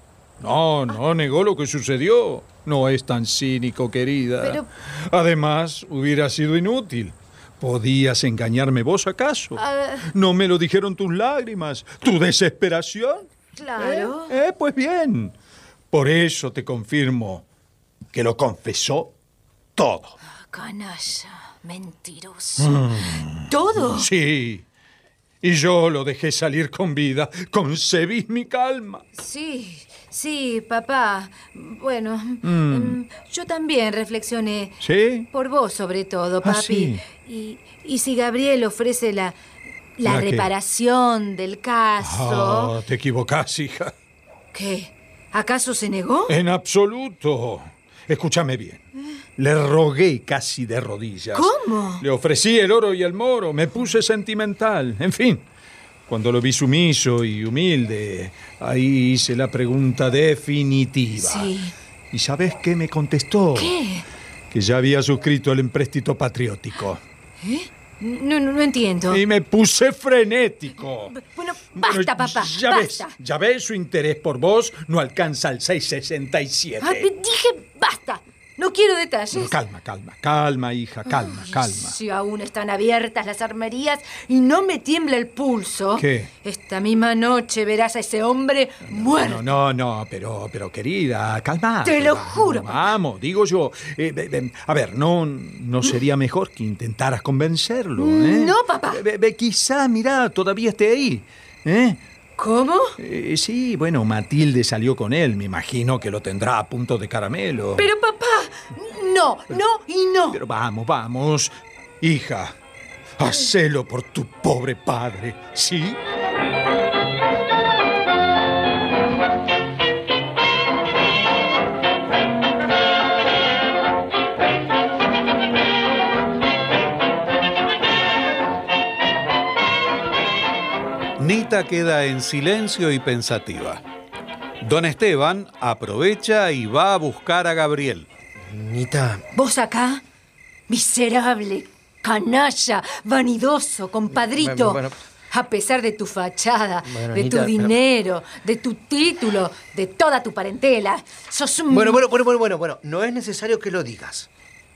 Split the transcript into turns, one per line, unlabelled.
no, no negó lo que sucedió. No es tan cínico, querida.
Pero-
Además, hubiera sido inútil. ¿Podías engañarme vos acaso?
Ah.
No me lo dijeron tus lágrimas, tu desesperación.
Claro.
Eh, pues bien. Por eso te confirmo que lo confesó todo.
Canalla, mentiroso. ¿Todo?
Sí. Y yo lo dejé salir con vida. Concebís mi calma.
Sí, sí, papá. Bueno, mm, yo también reflexioné.
¿Sí?
Por vos, sobre todo,
Ah,
papi.
sí.
y, y si Gabriel ofrece la, la
¿La qué?
reparación del caso.
Ah, te equivocás, hija.
¿Qué? ¿Acaso se negó?
En absoluto. Escúchame bien. Le rogué casi de rodillas.
¿Cómo?
Le ofrecí el oro y el moro. Me puse sentimental. En fin. Cuando lo vi sumiso y humilde, ahí hice la pregunta definitiva.
Sí.
¿Y sabes qué me contestó?
¿Qué?
Que ya había suscrito el empréstito patriótico.
No, no, no entiendo.
Y me puse frenético.
Bueno, basta,
Bueno,
papá.
Ya
basta.
ves, ya ves, su interés por vos no alcanza el 667.
Ah, te dije basta. No quiero detalles.
Calma, calma, calma, hija, calma, calma.
Si aún están abiertas las armerías y no me tiembla el pulso.
¿Qué?
Esta misma noche verás a ese hombre
No,
muerto.
no, no, pero, pero querida, calma.
Te lo juro, papá.
Vamos, digo yo. Eh, ve- ve, a ver, no, no sería mejor que intentaras convencerlo, ¿eh?
Mm, No, papá.
Ve- ve, quizá, mirá, todavía esté ahí, ¿eh?
¿Cómo?
Eh, sí, bueno, Matilde salió con él. Me imagino que lo tendrá a punto de caramelo.
Pero papá,
No, no y no.
Pero vamos, vamos. Hija, hacelo por tu pobre padre, ¿sí?
Nita queda en silencio y pensativa. Don Esteban aprovecha y va a buscar a Gabriel.
Nita,
¿Vos acá? Miserable, canalla, vanidoso, compadrito.
Bueno, bueno.
A pesar de tu fachada,
Bueno,
de
Anita,
tu
pero-
dinero, de tu título, de toda tu parentela, sos un...
Bueno, bueno, bueno, bueno, bueno, bueno. No es necesario que lo digas.